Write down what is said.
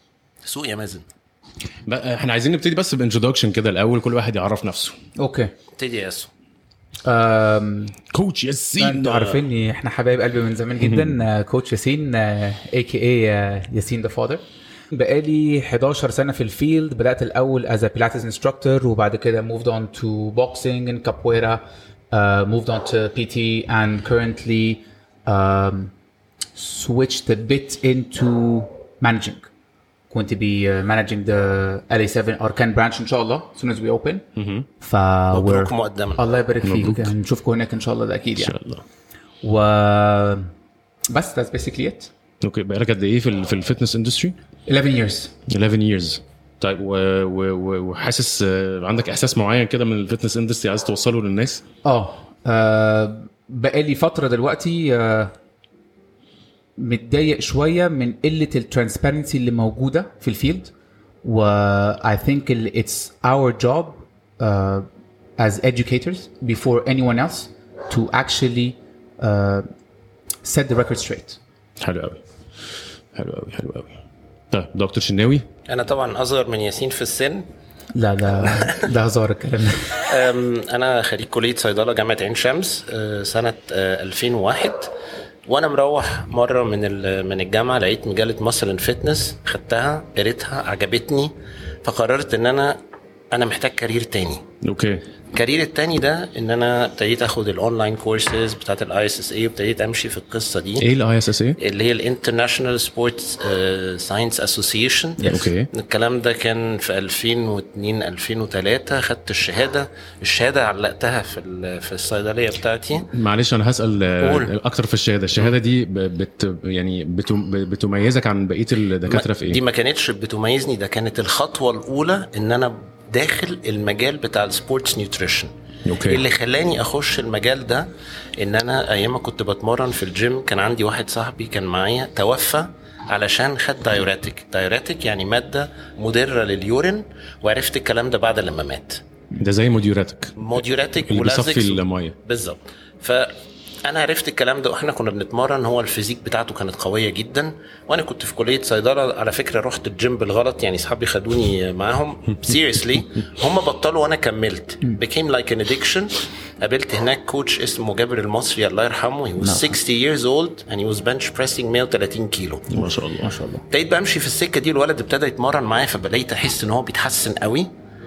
سوق يا مازن بقى احنا عايزين نبتدي بس بانترودكشن كده الاول كل واحد يعرف نفسه اوكي ابتدي يا اسو أم، كوتش ياسين انتوا عارفيني احنا حبايب قلبي من زمان جدا آه، كوتش ياسين اي كي اي آه، ياسين ذا فاذر بقالي 11 سنه في الفيلد بدات الاول از بيلاتس انستراكتور وبعد كده موفد اون تو بوكسينج اند كابويرا موفد اون تو بي تي اند كورنتلي switched a bit into managing. Going to be uh, managing the LA7 Arcan branch ان شاء الله as soon as we open. ف مبروك we're- مقدما. الله يبارك فيك يعني نشوفكم هناك ان شاء الله ده اكيد ان يعني. شاء الله و بس that's basically it. اوكي بقالك قد ايه في ال- في الفيتنس اندستري 11 years. 11 years طيب و... و... و... وحاسس آه، عندك احساس معين كده من الفيتنس اندستري عايز توصله للناس اه آه، بقالي فتره دلوقتي آه، متضايق شويه من قله الترانسبيرنسي اللي موجوده في الفيلد و I think it's our job uh, as educators before anyone else to actually uh, set the record straight. حلو قوي حلو قوي حلو قوي طيب دكتور شناوي انا طبعا اصغر من ياسين في السن لا ده ده هزار الكلام ده أم، انا خريج كليه صيدله جامعه عين شمس أه، سنه أه، 2001 وانا مروح مره من ال- من الجامعه لقيت مجله مصر ان فيتنس خدتها قريتها عجبتني فقررت ان انا انا محتاج كارير تاني اوكي الكارير التاني ده ان انا ابتديت اخد الاونلاين كورسز بتاعت الاي اس اس اي وابتديت امشي في القصه دي ايه الاي اس اس ايه؟ اللي هي الانترناشونال سبورتس ساينس اسوسيشن اوكي الكلام ده كان في 2002 2003 خدت الشهاده الشهاده علقتها في ال- في الصيدليه بتاعتي معلش انا هسال قول. آه، اكتر في الشهاده الشهاده دي ب- بت يعني بتم- بتميزك عن بقيه الدكاتره في دي ايه ما كانتش بتميزني ده كانت الخطوه الاولى ان انا داخل المجال بتاع السبورتس نيوتريشن أوكي. اللي خلاني اخش المجال ده ان انا ايام ما كنت بتمرن في الجيم كان عندي واحد صاحبي كان معايا توفى علشان خد دايوريتك دايوريتك يعني ماده مضره لليورين وعرفت الكلام ده بعد لما مات ده زي موديوراتك موديوراتك اللي بيصفي ولازكس الميه بالظبط فانا عرفت الكلام ده واحنا كنا بنتمرن هو الفيزيك بتاعته كانت قويه جدا وانا كنت في كليه صيدله على فكره رحت الجيم بالغلط يعني اصحابي خدوني معاهم سيريسلي هم بطلوا وانا كملت became like an addiction قابلت هناك كوتش اسمه جابر المصري الله يرحمه he was نعم. 60 years old and he was bench pressing 130 كيلو ما شاء الله ما شاء الله ابتديت بمشي في السكه دي الولد ابتدى يتمرن معايا فبقيت احس ان هو بيتحسن قوي